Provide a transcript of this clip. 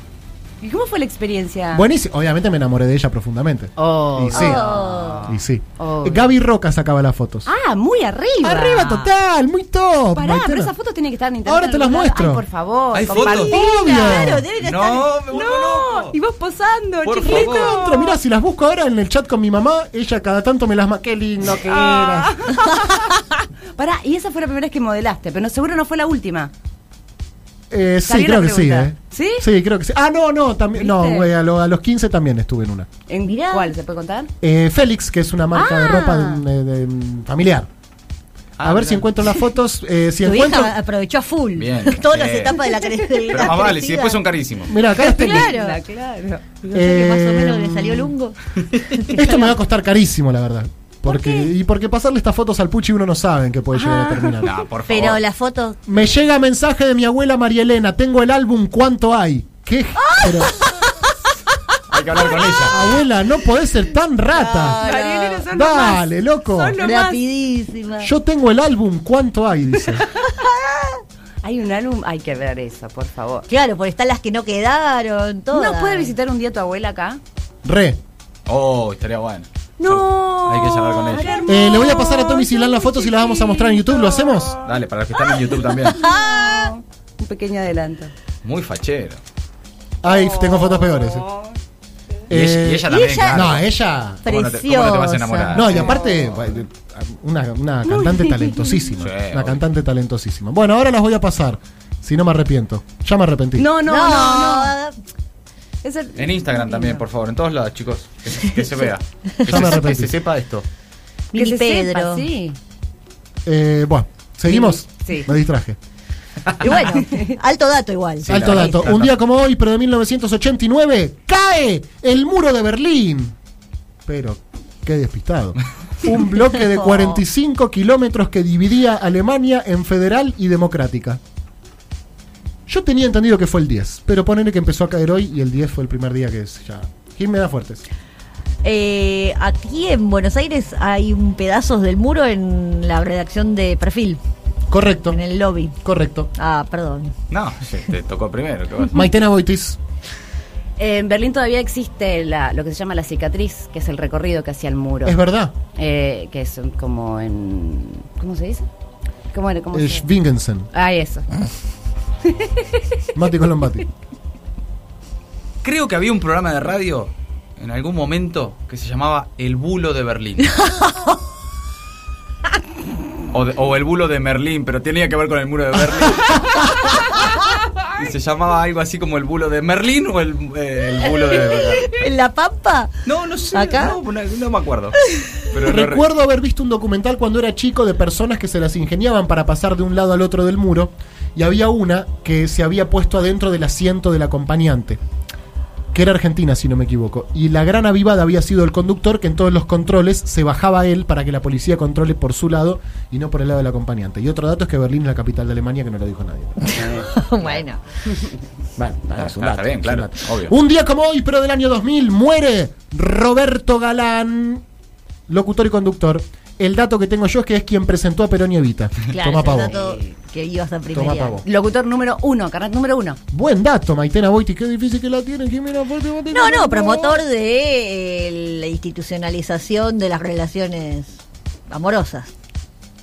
¿Y cómo fue la experiencia? Buenísimo. Obviamente me enamoré de ella profundamente. Ah. Oh. Y sí. Y sí. Oh. Gaby Roca sacaba las fotos. Ah, muy arriba. Arriba total, muy top. Pará, pero Maitena. esas fotos tienen que estar en internet. Ahora en te algún las lado. muestro. Ay, por favor. ¿Hay compartí. fotos? Obvio. Claro, deben estar. No, me vuelvo No. loco. Y vos posando, Por chiquito. favor. Otra, mirá, si las busco ahora en el chat con mi mamá, ella cada tanto me las ma. Qué lindo que Ah. era. Pará, y esa fue la primera vez que modelaste, pero no- seguro no fue la última. Eh, sí, Salió creo la que sí, pregunta. ¿eh? ¿Sí? Sí, creo que sí. Ah, no, no, también. No, ¿Viste? güey, a, lo- a los 15 también estuve en una. ¿En Mirá. cuál? ¿Se puede contar? Eh, Félix, que es una marca de Ah. ropa de- de- de- familiar. A Ah, ver mirá. si encuentro las fotos. eh, si Tu encuentro. hija aprovechó a full. Bien, Todas bien. las etapas de la cre- de la Pero más vale, si crecida. después son carísimos. Mirá, acá las tengo. Claro. claro. No sé que más o Eh, menos le salió lungo. Esto me va a costar carísimo, la verdad. Porque, y porque pasarle estas fotos al Puchi uno no sabe en qué puede llegar Ah. a terminar. No, por favor. Pero las fotos. Me llega mensaje de mi abuela María Elena. Tengo el álbum ¿Cuánto hay? ¿Qué? Ah. Pero, Hay que hablar con ella. abuela, no podés ser tan rata. Marielena son lo más. Dale, loco. Son lo más. Rapidísima. Yo tengo el álbum ¿Cuánto hay? Dice. Hay un álbum, hay que ver eso, por favor. Claro, por estar las que no quedaron, todas. ¿No puede visitar un día tu abuela acá? Re. Oh, estaría bueno. No. Hay que charlar con ella. Qué Eh, le voy a pasar a Tommy Silán las fotos y las vamos a mostrar en YouTube. ¿Lo hacemos? Dale, para los que están en YouTube también. Un pequeño adelanto. Muy fachero. Ay, tengo fotos peores. eh. Y, ella, Eh, y ella también, claro. No, ella. ¿Cómo no te- cómo no te vas a enamorar? No, y aparte, bueno, una, una cantante talentosísima. Sí, una obvio. cantante talentosísima. Bueno, ahora las voy a pasar. Si no me arrepiento. Ya me arrepentí. No, no, no. no. Es el- En Instagram también, por favor. En todos lados, chicos. Que se, que se vea. Que Ya me se, arrepentí. que se sepa esto. Que Mili se Pedro. sepa, sí. Eh, bueno, ¿seguimos? Sí. Me distraje. Y bueno, alto dato igual. Sí, Alto la dato. verdad. Un día como hoy, pero de 1989, cae el muro de Berlín. Pero, qué despistado. Un bloque de 45 kilómetros que dividía Alemania en federal y democrática. Yo tenía entendido que fue el 10, pero ponele que empezó a caer hoy y el 10 fue el primer día que es ya. Jimena Fuertes. Eh, aquí en Buenos Aires hay un pedazo del muro en la redacción de perfil, Correcto. en el lobby. Correcto. Ah, perdón. No, se- te tocó primero. ¿qué vas a hacer? Maitena Boitis. En Berlín todavía existe la- lo que se llama la cicatriz, que es el recorrido que hacía el muro. Es verdad. Eh, que es un- como en. ¿Cómo se dice? ¿Cómo era? ¿Cómo se Schwingensen. Ah, eso. Mati Colombati. Creo que había un programa de radio en algún momento que se llamaba El Bulo de Berlín. O, de- o el bulo de Merlín, pero tenía que ver con el muro de Berlín. Y se llamaba algo así como el bulo de Merlín o el, eh, el bulo de Berlín. ¿En La Pampa? No, no sé. ¿Acá? No, no, no me acuerdo. Pero no re- Recuerdo haber visto un documental cuando era chico de personas que se las ingeniaban para pasar de un lado al otro del muro y había una que se había puesto adentro del asiento del acompañante. que era argentina, si no me equivoco. Y la gran avivada había sido el conductor que en todos los controles se bajaba él para que la policía controle por su lado y no por el lado del acompañante. Y otro dato es que Berlín es la capital de Alemania, que no lo dijo nadie. bueno. Bueno, nada, es un Ah, dato, está bien, es un claro, dato. obvio. Un día como hoy, pero del año 2000, muere Roberto Galán, locutor y conductor. El dato que tengo yo es que es quien presentó a Perón y Evita. Claro, Toma ese pavo. dato que ibas a Toma pavo. Locutor número uno, carnet número uno. Buen dato, Maitena Boiti. Qué difícil que la tienen, Jimena. fuerte, fuerte, No, no, fuerte. promotor de eh, la institucionalización de las relaciones amorosas.